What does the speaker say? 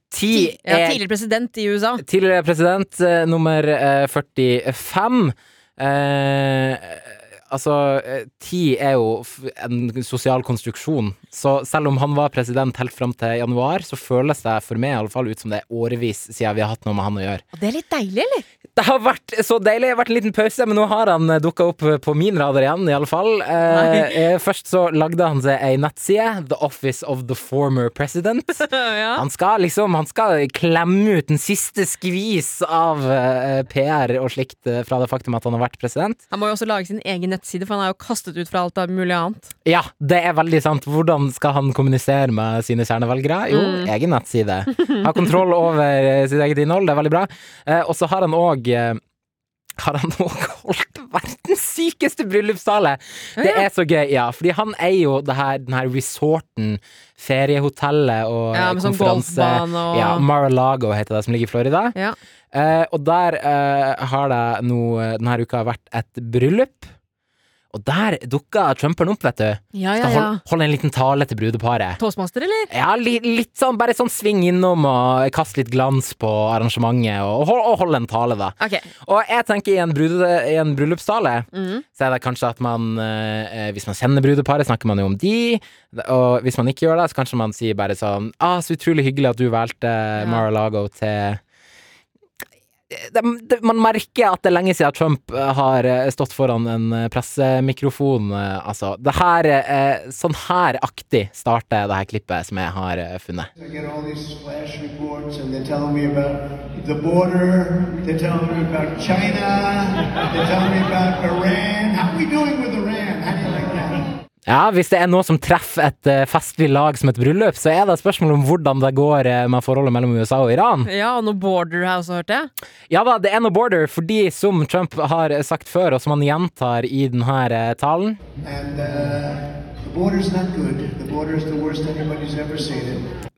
Ti Ja, er tidligere president i USA. Tidligere president, eh, nummer eh, 45. Eh, altså, eh, ti er jo f- en sosial konstruksjon. Så selv om han var president helt fram til januar, så føles det for meg i alle fall ut som det er årevis siden vi har hatt noe med han å gjøre. Og det er litt deilig, eller? Det har vært så deilig. Det har vært en liten pause, men nå har han dukka opp eh, på min radar igjen, i alle fall. Eh, eh, først så lagde han seg ei nettside, The Office of the Former President. Ja. Han skal liksom Han skal klemme ut en siste skvis av eh, PR og slikt eh, fra det faktum at han har vært president. Han må jo også lage sin egen nettside, for han er jo kastet ut fra alt av mulig annet. Ja, det er veldig sant. Hvordan skal han kommunisere med sine kjernevelgere? Jo, Mm. egen nettside. Ha kontroll over eh, sitt eget innhold, det er veldig bra. Eh, og så har han òg har han òg holdt verdens sykeste bryllupstale! Det er så gøy, ja. Fordi han eier jo det her, den her resorten, feriehotellet og eh, Ja, med sånn konferanse... golfbane og- Ja, Mar-a-Lago heter det som ligger i Florida. Ja. Eh, og der eh, har det nå eh, denne uka vært et bryllup. Og der dukka Trumperen opp, vet du. Ja, Skal holde, holde en liten tale til brudeparet. Toastmaster, eller? Ja, li, litt sånn, bare sånn sving innom og kaste litt glans på arrangementet, og, hol- og holde en tale, da. Ok. Og jeg tenker i en, brude, i en bryllupstale Mm. så er det kanskje at man eh, eh, Hvis man kjenner brudeparet, snakker man jo om de, og hvis man ikke gjør det, så kanskje man sier bare sånn ah, så utrolig hyggelig at du valgte Mar-a-Lago til det, det, man merker at det er lenge siden Trump eh, har eh, stått foran en eh, pressemikrofon. eh, Altså, det her eh, Sånn her aktig starter det her klippet som jeg har eh, funnet. I get all these flash reports, and they're telling me about the border. They're telling me about China. They're telling me about Iran. How are we doing with Iran? How do you like that? Ja, Hvis det er noe som treffer et eh, festlig lag som et bryllup, så er det et spørsmål om hvordan det går eh, med forholdet mellom USA og Iran. Ja, og noe border har jeg også hørt det. Ja da, det er no border, fordi som Trump har sagt før, og som han gjentar i denne talen And uh, the border's not good. The border's the worst anybody's ever seen it.